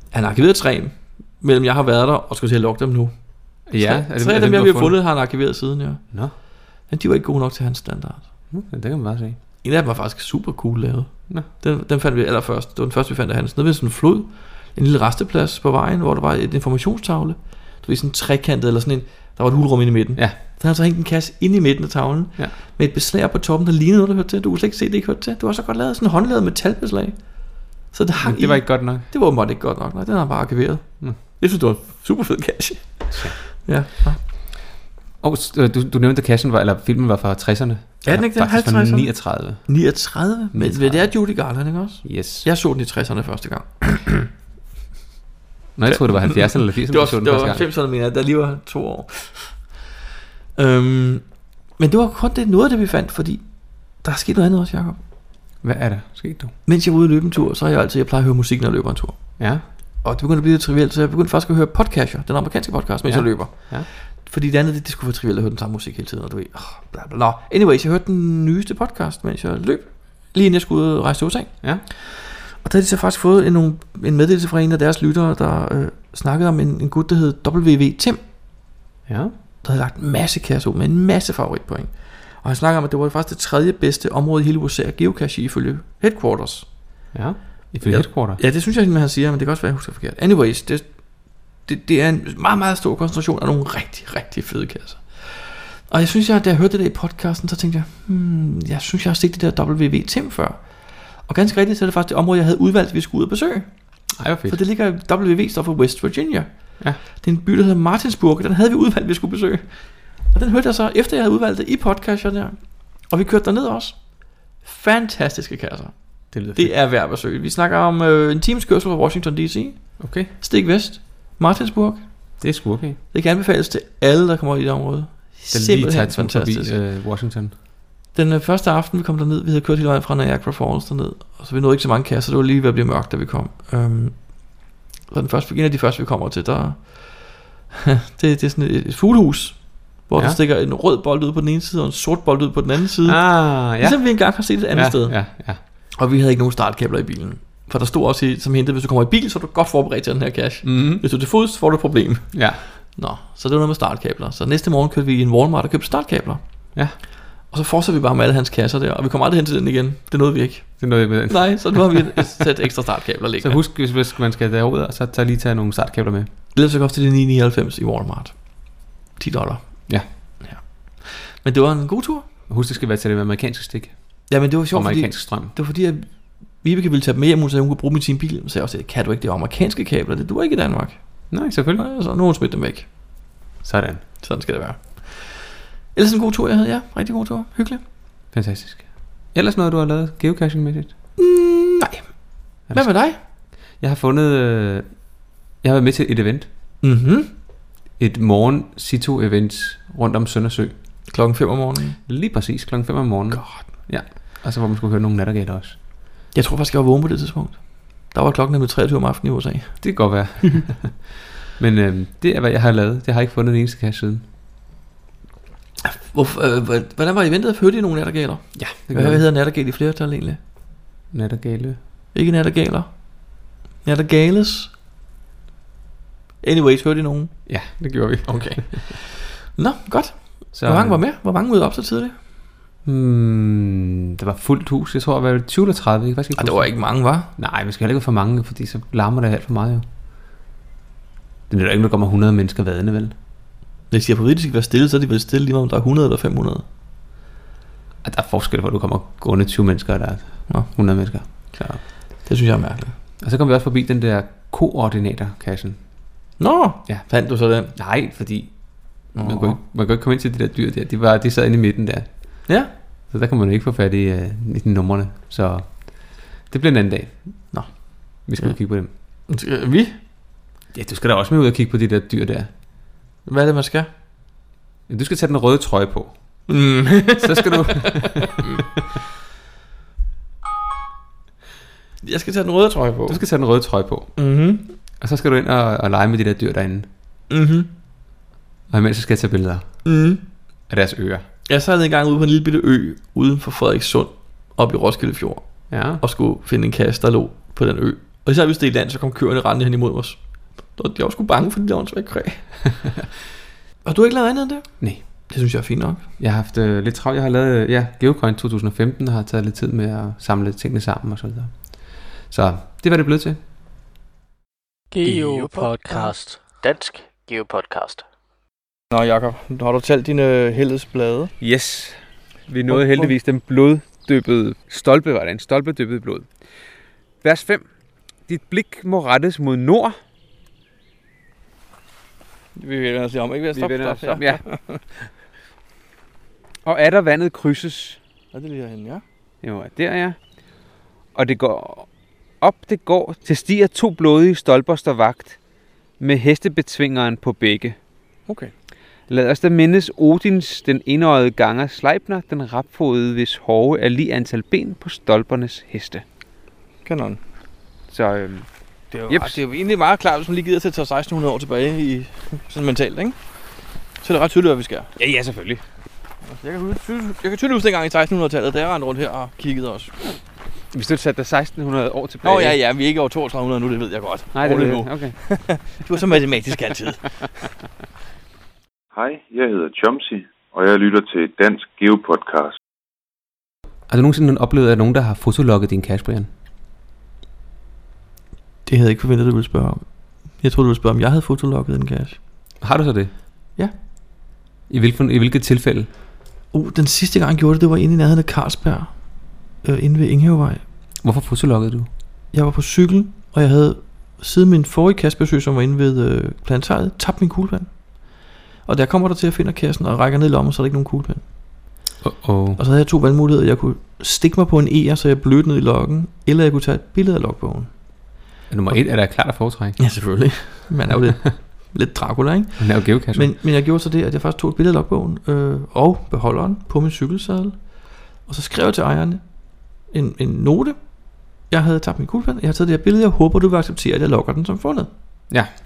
Han har arkiveret tre, mellem jeg har været der og skulle til at logge dem nu. tre, er det- tre er af dem, du jeg har vi har fundet, har han arkiveret siden, ja. Nå, Men de var ikke gode nok til hans standard. hmm, det kan man bare se. En af dem var faktisk super cool lavet. Nå. Den, den fandt vi allerførst. Det var den første, vi fandt af hans. Nede ved sådan en flod. En lille resteplads på vejen, hvor der var et informationstavle. Du ved, sådan en trekantet eller sådan en... Der var et hulrum inde i midten. Ja. Der havde han så hængt en kasse ind i midten af tavlen. Ja. Med et beslag på toppen, der lignede noget, der hørte til. Du kunne slet ikke se, det ikke hørte til. Du har så godt lavet sådan en håndlavet metalbeslag. Så det hang Men det var i. ikke godt nok. Det var åbenbart ikke godt nok. Nej, den har han bare arkiveret. Nå. Jeg synes, det var en super fed kasse. Ja. Og oh, du, du nævnte, at kassen var, eller filmen var fra 60'erne. Er den ikke den? Faktisk fra 50'erne? 39. 39. Men det er Judy Garland, ikke også? Yes. Jeg så den i 60'erne første gang. Nå, jeg troede, det var 70'erne eller 80'erne, Det du var, så den det første var gang. 90'erne, mener jeg, der lige var to år. Øhm, men det var kun det, noget af det, vi fandt, fordi der er sket noget andet også, Jacob. Hvad er der sket, du? Mens jeg var ude og løbe en tur, så har jeg altid, jeg plejer at høre musik, når jeg løber en tur. Ja, Og det begyndte at blive lidt trivielt, så jeg begyndte faktisk at høre podcaster, den amerikanske podcast, mens Ja. ja. jeg løber. Ja. Fordi det andet, det, det skulle være trivielt at høre den samme musik hele tiden, og du ved, oh, bla bla. Nå, anyways, jeg hørte den nyeste podcast, mens jeg løb, lige inden jeg skulle ud og rejse til USA. Ja. Og der har de så faktisk fået en, nogle- en meddelelse fra en af deres lyttere, der øh, snakkede om en, en gut, der hed WV Tim, Ja. der havde lagt en masse kasse med en masse favoritpoint. Og han snakker om, at det var faktisk det tredje bedste område i hele USA at geocache i ifølge Headquarters. Ja. Ifølge Ja. headquarter. Ja, det synes jeg simpelthen, han siger, men det kan også være, at jeg husker forkert. Anyways, det, det, det er en meget, meget stor koncentration af nogle rigtig, rigtig fede kasser. Og jeg synes, jeg, da jeg hørte det der i podcasten, så tænkte jeg, hmm, jeg synes, jeg har set det der WW Tim før. Og ganske rigtigt, så er det faktisk det område, jeg havde udvalgt, at vi skulle ud og besøge. Ej, hvor fedt. For det ligger WV står for West Virginia. Ja. Det er en by, der hedder Martinsburg, og den havde vi udvalgt, at vi skulle besøge. Og den hørte jeg så, efter jeg havde udvalgt det i podcasten der. Og vi kørte derned også. Fantastiske kasser. det lyder fedt. Det er værd at besøge. Vi snakker om øh, en times kørsel fra Washington D.C. Okay. Stik vest. Martinsburg. Det er sgu okay. Det kan anbefales til alle, der kommer i det område. Den lige tager turen forbi øh, Washington. Den øh, første aften, vi kom derned, vi havde kørt hele vejen fra Niagara Falls derned, og så vi nåede ikke så mange kasser, det var lige ved at blive mørkt, da vi kom. Øhm, så den første, en af de første, vi kommer til, der... det, det er sådan et, et fuglehus, hvor ja. Ja. der stikker en rød bold ud på den ene side, og en sort bold ud på den anden side. Ah, ja. Ligesom vi engang har set et andet ja, sted. Ja, ja. Og vi havde ikke nogen startkabler i bilen. For der stod også i, som hentede, hvis du kommer i bil, så er du godt forberedt til den her cash. Mm-hmm. Hvis du er til fods, får du et problem. Ja. Nå, så det var noget med startkabler. Så næste morgen kørte vi i en Walmart og købte startkabler. Ja. Og så fortsatte vi bare med alle hans kasser der, og vi kom aldrig hen til den igen. Det nåede vi ikke. Det er noget med den. Nej, så nu har vi et- et sæt ekstra startkabler Så liggende. husk, hvis, hvis man skal derud, så tag lige tage nogle startkabler med. Det så koste det 9,99 i Walmart. 10 dollar. Ja. ja. Men det var en god tur. Husk, det skal være til det amerikanske stik. Ja, men det var Og sjovt, fordi amerikansk strøm. det var fordi, at Vibeke ville tage dem med hjem, hun sagde, at hun kunne bruge dem i sin bil. Så sagde jeg også, kan du ikke, det er amerikanske kabler, det duer ikke i Danmark. Nej, selvfølgelig. Nej, så nu har hun smidt dem væk. Sådan. Sådan skal det være. Ellers en god tur, jeg havde, ja. Rigtig god tur. Hyggelig. Fantastisk. Ellers noget, du har lavet geocaching-mæssigt? Mm, nej. Hvad med dig? Jeg har fundet... Øh, jeg har været med til et event. Mhm. Et morgen sito event rundt om Søndersø. Klokken 5 om morgenen. Lige præcis klokken 5 om morgenen. God. Ja. Og så hvor man skulle høre nogle nattergater også. Jeg tror faktisk, jeg var vågen på det tidspunkt. Der var klokken nemlig 23 om aftenen i USA. Det kan godt være. Men øh, det er, hvad jeg har lavet. Jeg har ikke fundet en eneste cache siden. Hvorfor, øh, hva- hvordan var I ventet? Hørte I nogle nattergaler? Ja, det Hvad, gør hvad jeg. hedder nattergal i flertal egentlig? Nattergale. Ikke nattergaler. Nattergales. Anyways, hørte I nogen? Ja, det gjorde vi. Okay. Nå, godt. Så, Hvor mange var med? Hvor mange mødte op så tidligt? Hmm, der var fuldt hus. Jeg tror, det var 20 eller 30. Jeg kan faktisk ikke Ah, det huske var ikke mange, var. Nej, man skal heller ikke være for mange, fordi så larmer det alt for meget jo. Det er da ikke, når der kommer 100 mennesker vadende, vel? Hvis de har på at de skal være stille, så er de vel stille lige meget, om der er 100 eller 500. Og der er forskel, hvor du kommer gående 20 mennesker, og der er Nå. 100 mennesker. Så. Det synes jeg er mærkeligt. Og så kom vi også forbi den der koordinatorkassen. Nå, Ja. fandt du så den? Nej, fordi man Nå. kunne, ikke, man kunne ikke komme ind til de der dyr der. De, var, de sad inde i midten der. Ja. Så der kan man ikke få fat i, uh, i de numrene. Så det bliver en anden dag. Nå. Vi skal ja. Ja. kigge på dem. Skal Vi? Ja, du skal da også med ud og kigge på de der dyr der. Hvad er det, man skal? Men Du skal tage den røde trøje på. Mm. Så skal du... Jeg skal tage den røde trøje på. Du skal tage den røde trøje på. Mhm. Og så skal du ind og, og lege med de der dyr derinde. Mhm. Og imens så skal jeg tage billeder Mhm. af deres ører. Jeg sad en gang ude på en lille bitte ø uden for Frederikssund op i Roskilde Fjord Ja. og skulle finde en kasse, der lå på den ø. Og især hvis det er i land, så kom køerne rendende hen imod os. Og jeg var sgu bange for de der åndssvagt kræ. og du har ikke lavet andet end det? Nej. Det synes jeg er fint nok. Jeg har haft øh, lidt travlt. Jeg har lavet øh, ja, Geocoin 2015 og har taget lidt tid med at samle tingene sammen og så videre. Så det var det blevet til. Geopodcast. Dansk Geopodcast. Nå, Jakob, har du talt dine øh, helvedes blade? Yes. Vi nåede heldigvis den bloddøbede stolpe, var det en stolpedøbet blod. Vers 5. Dit blik må rettes mod nord. Vi vender os lige om, ikke? Stop, stop, ja. ja. og er der vandet krydses, Ja, det er lige herhenne, ja. Jo, er der ja. Og det går op, det går, til stiger to blodige stolper står vagt, med hestebetvingeren på begge. Okay. Lad os da mindes Odins, den enøjede ganger, Sleipner, den rapfodede, hvis hårde er lige antal ben på stolpernes heste. Kanon. Så øhm, Det er, jo, Jeps. det er jo egentlig meget klart, hvis man lige gider til at tage 1600 år tilbage i sådan mentalt, ikke? så er det ret tydeligt, hvad vi skal. Ja, ja, selvfølgelig. Jeg kan, huske- tydeligt- jeg kan tydeligt huske dengang i 1600-tallet, da jeg rendte rundt her og kiggede også. Hvis du satte dig 1600 år tilbage. Nå ja, ja, vi er ikke over 3200 nu, det ved jeg godt. Nej, det Rolig er nu. Okay. Du er så matematisk altid. Hej, jeg hedder Chomsy, og jeg lytter til Dansk Geopodcast. Har du nogensinde oplevet, at nogen, der har fotologget din cash, Brian? Det havde jeg ikke forventet, du ville spørge om. Jeg troede, du ville spørge, om jeg havde fotologget en cache. Har du så det? Ja. I hvilket, i hvilket tilfælde? Uh, den sidste gang jeg gjorde det, det var inde i nærheden af Carlsberg. Øh, inde ved Ingehavevej. Hvorfor fotologgede du? Jeg var på cykel, og jeg havde siden min forrige kastbesøg, som var inde ved øh, planetariet, tabt min kuglepen. Og der kommer der til at finde kassen og rækker ned i lommen, så er der ikke nogen kuglepen. Oh, oh. Og så havde jeg to valgmuligheder. Jeg kunne stikke mig på en E'er, så jeg blødte ned i lokken, eller jeg kunne tage et billede af logbogen. Nummer et er der klart at foretrække. Ja, selvfølgelig. Man er jo lidt, lidt Dracula, ikke? Man er jo geocacher. Men, men jeg gjorde så det, at jeg faktisk tog et billede af logbogen øh, og beholderen på min cykelsadel, og så skrev jeg til ejerne en, en note. Jeg havde tabt min kuglepen, jeg har taget det her billede, jeg håber, du vil acceptere, at jeg logger den som fundet. Ja.